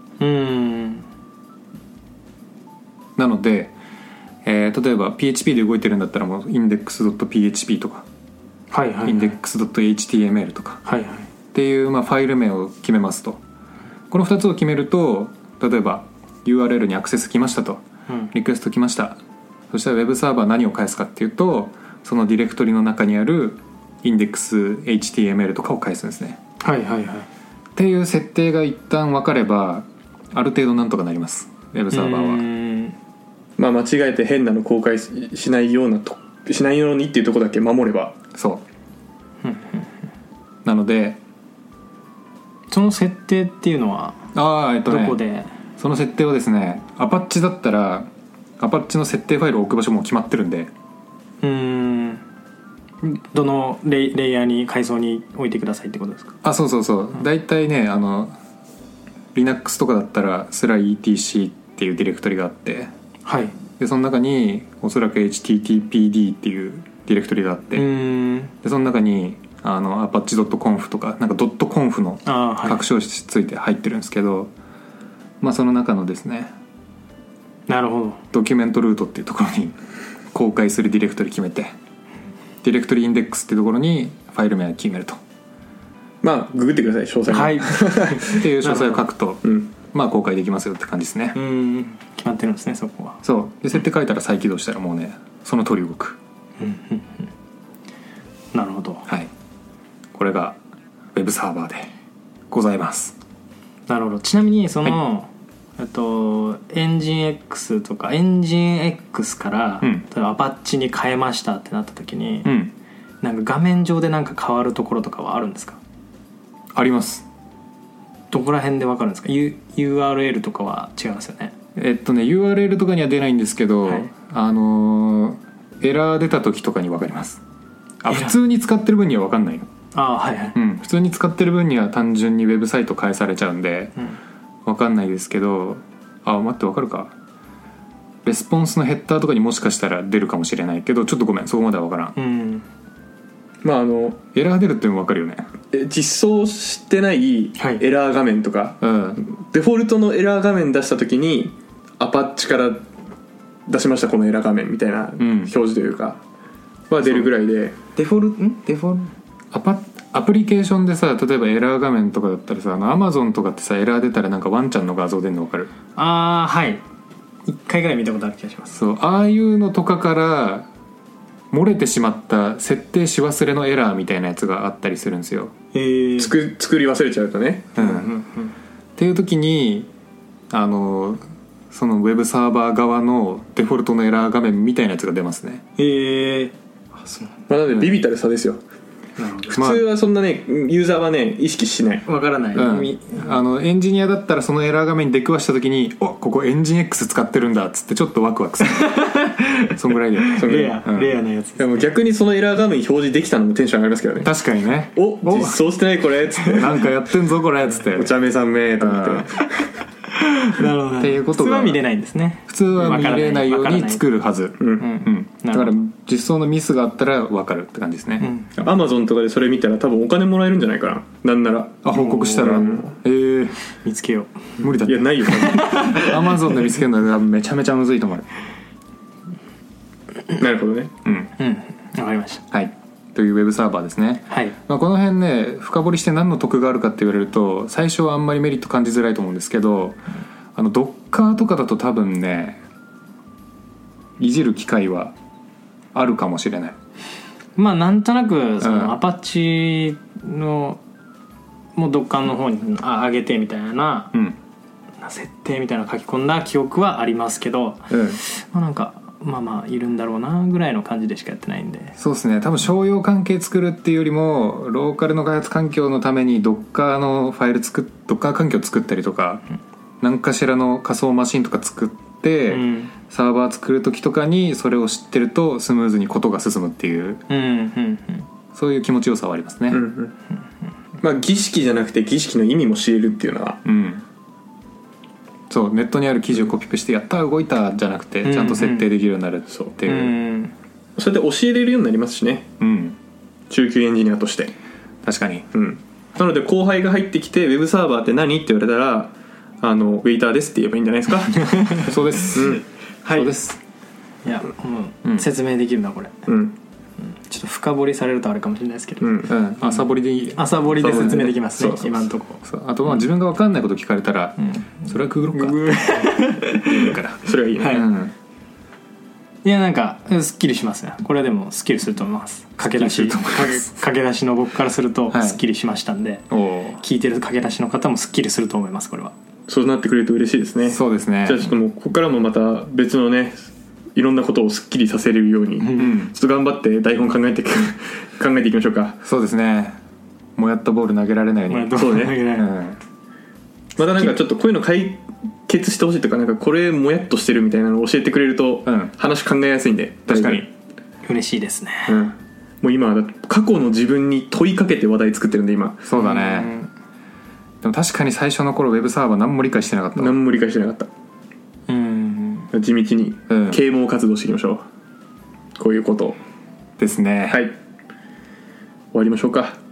うーんなので、えー例えば PHP で動いてるんだったらもう index.php とかはいはいはい index.html とかはいはいっていう、まあ、ファイル名を決めますとこの2つを決めると例えば URL にアクセス来ましたとうんリクエスト来ましたそしたらウェブサーバー何を返すかっていうとそのディレクトリの中にある index.html とかを返すんですねはいはいはいっていう設定が一旦分かればある程度なんとかなりますウェブサーバうーはーんまあ間違えて変なの公開ししないようなとしないようにっていうとこだけ守ればそうなのでその設定っていうのはああえっとどねこで、その設定はですねアパッチだったらアパッチの設定ファイルを置く場所もう決まってるんでうーんどのレイレイヤーに階層に置いてくださいってことですかあそうそうそう大体ねあの Linux とかだったらスラ etc っていうディレクトリがあってはいでその中におそらく httpd っていうディレクトリがあっうて、ーんでその中にあの apache.conf とかなんか .conf のああは拡張子ついて入ってるんですけど、まあその中のですねいなるほどドキュメントルートっていうところに公開するディレクトリ決めてディレクトリインデックスっていうところにファイル名を決めるとまあググってください詳細ははいうっていう詳細を書くとうんまあ公開できますよって感じですね、ーん決まってるんですねそこはそうで設定書いたら再起動したらもうねその通り動くなるほどはいこれがウェブサーバーでございますなるほどちなみにその、えっとエンジン X とかエンジン X から、うん例えばアパッチに変えましたってなった時に、うんなんか画面上でなんか変わるところとかはあるんですかありますどこら辺でわかるんですか、U、URL とかは違いますよねえっとね URL とかには出ないんですけど、はいあのーエラー出た時とかに分かりますあエラー普通に使ってる分には分かんないよああはいはい、うん普通に使ってる分には単純にウェブサイト返されちゃうんでうん分かんないですけどあ待って分かるかレスポンスのヘッダーとかにもしかしたら出るかもしれないけどちょっとごめんそこまでは分からんうん、まああのエラー出るっていうのも分かるよねえ実装してないはいエラー画面とか、うんデフォルトのエラー画面出した時にアパッチから出しましたこのエラー画面みたいなうん表示というか、は出るぐらいでデフォルんデフォルアパアプリケーションでさ例えばエラー画面とかだったらさあの Amazon とかってさエラー出たらなんかワンちゃんの画像出るの分かるああはい一回ぐらい見たことある気がしますそうああいうのとかから漏れてしまった設定し忘れのエラーみたいなやつがあったりするんですよ、えー、作作り忘れちゃうとねうんうんうんうんっていう時にあのそのウェブサーバー側のデフォルトのエラー画面みたいなやつが出ますねえー、あそうまあ、なのでビビたる差ですよ、なるほどまあ普通はそんなねユーザーはね意識しないわからない、うんみ、あのエンジニアだったらそのエラー画面に出くわした時に「おここエンジン X 使ってるんだ」っつってちょっとワクワクするそんぐらいだよねそのレア、うんレアなやつでも逆にそのエラー画面表示できたのもテンション上がりますけどね確かにねお実装してないこれっつって なんかやってんぞこれっつってお茶目さんめと思って、うんなるほどっていうことが普通は見れないんですね普通は見れないように作るるはずうんうん、なだるほどから実装のミスがあったら分かるって感じですね、アマゾンとかでそれ見たら多分お金もらえるんじゃないかななんならあ報告したらうえんー、見つけよ無理だっいやてないよ多 分アマゾンで見つけるのがめちゃめちゃむずいと思うなるほどねうんううんわかりましたはいというウェブサーバーですね、はいまあ、この辺ね深掘りして何の得があるかって言われると最初はあんまりメリット感じづらいと思うんですけどあの Docker とかだと多分ねいじる機会はあるかもしれないまあなんとなくそうんのアパッチのもうドッカンの方にあ上げてみたいなうん設定みたいなの書き込んだ記憶はありますけど、うんまあ、なんかまあまあいるんだろうなぐらいの感じでしかやってないんでそうですね多分商用関係作るっていうよりもローカルの開発環境のために Docker のファイル作っ Docker 環境作ったりとか、何かしらの仮想マシンとか作って、うんサーバー作る時とかにそれを知ってるとスムーズにことが進むっていううんうんうんそういう気持ちよさはありますねうんうんまあ儀式じゃなくて儀式の意味も知れるっていうのはうんそうネットにある記事をコピペして「やった動いた」じゃなくてんちゃんと設定できるようになるっていうう、んそれで教えれるようになりますしねうん、中級エンジニアとして確かにうんなので後輩が入ってきて「ウェブサーバーって何?」って言われたら「あのウェイターです」って言えばいいんじゃない ですかそうです、うんはそういですいやもううん説明できるなこれうんちょっと深掘りされるとあれかもしれないですけど、うんうん朝掘りでいい朝掘りで説明できますねそうそう今んとこそうあとまあ自分が分かんないこと聞かれたら、それはくぐろっかって言うから、それはいいね、はいうん、いやなんかうんすっきりしますねこれはでもすっきりすると思います駆け出すっしきりすると思います 駆け出しの僕からするとはいすっきりしましたんで、お聞いてる駆け出しの方もすっきりすると思いますこれはそうなってくれると嬉しいですねおそうですねじゃあちょっともうここからもまた別のねいろんなことをすっきりさせれるように、んちょっと頑張って台本考えていく 考えていきましょうかそうですねもやったボール投げられないようまあにどそうね投げられるうんまたなんかちょっとこういうの解決してほしいとかなんかこれもやっとしてるみたいなのを教えてくれるとうん話考えやすいんで確かに、嬉しいですねうん、もう今はだって過去の自分に問いかけて話題作ってるんで今そうだねでも確かに最初の頃ウェブサーバー何も理解してなかったわ何も理解してなかっうんうんた地道にうん啓蒙活動していきましょうこういうことをですねはい終わりましょうか